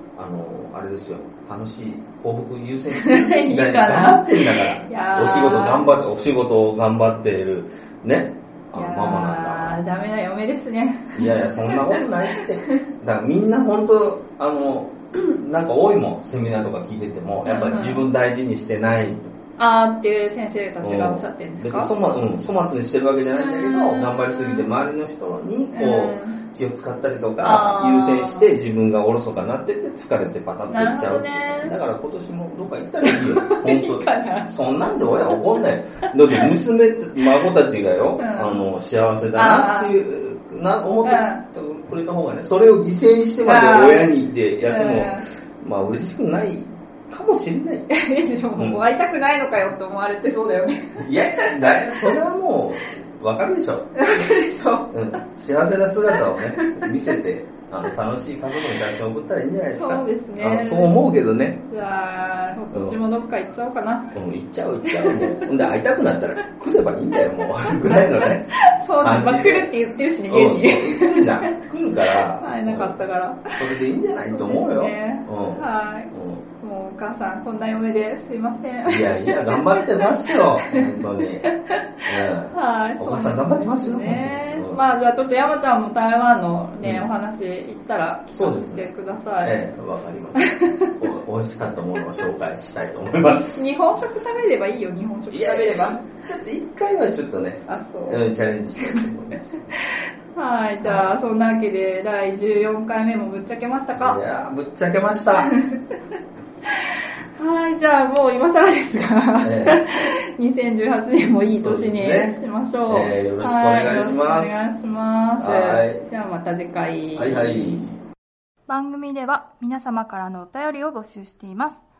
あのあれですよ楽しい幸福優先して い時いか代なに頑張ってんだかいらやーお仕事頑張ってお仕事を頑張っているねあいのやーママなんだダメな嫁ですねいやいやそんなことないってだからみんな本当あのなんか多いもんセミナーとか聞いててもやっぱり自分大事にしてないとあーっていう先生たちがおっしゃってるんですか別に粗末,、うん、粗末にしてるわけじゃないんだけどうん頑張りすぎて周りの人にこうう気を使ったりとかあー優先して自分がおろそかになってて疲れてパタッといっちゃうっていうなるほどねだから今年もどっか行ったらいいよ本いい当かになそんなんで親怒んないよだって娘って孫たちがよ、うんあの幸せだなっていうな思ってくれた方がねそれを犠牲にしてまで親に行ってやってもまあ嬉しくないかもしれないうん、でも会いたくないのかよって思われてそうだよねいやいやだいそれはもうわかるでしょそううん、幸せな姿をね見せてあの楽しい家族の写真を送ったらいいんじゃないですかそうですねあの そう思うけどね、じゃあ今年もどっか行っちゃおうかなうん、行っちゃう行っちゃうもうほんで会いたくなったら来ればいいんだ よもうぐらいのねそうだ、まあ、感じ来でるって言ってるしねうん現そうに来るじゃん来るから会えなかったからそれでいいんじゃないと思うよそですねうんはいうんもうもうお母さんこんな嫁ですいませんいやいや、頑張ってますよ、本当に。うんはいお母さん頑張ってますよそうなんですねうんまあじゃあちょっと山ちゃんも台湾のね、うんお話行ったらそう聞でかすせてねください、ええ、わかりました。お美味しかったものを紹介したいと思います。日本食食べればいいよ日本食食べればちょっと一回はちょっとね、あそう、うん、チャレンジしたいと思います。いはいじゃあそんなわけで第14回目もぶっちゃけましたかやー、ぶっちゃけました。 はいじゃあもう今更ですが、え2018年もいいそう年でにすねしましょうえーよろしくお願いしますはいよろしくお願いしますはいではまた次回はいはい。番組では皆様からのお便りを募集しています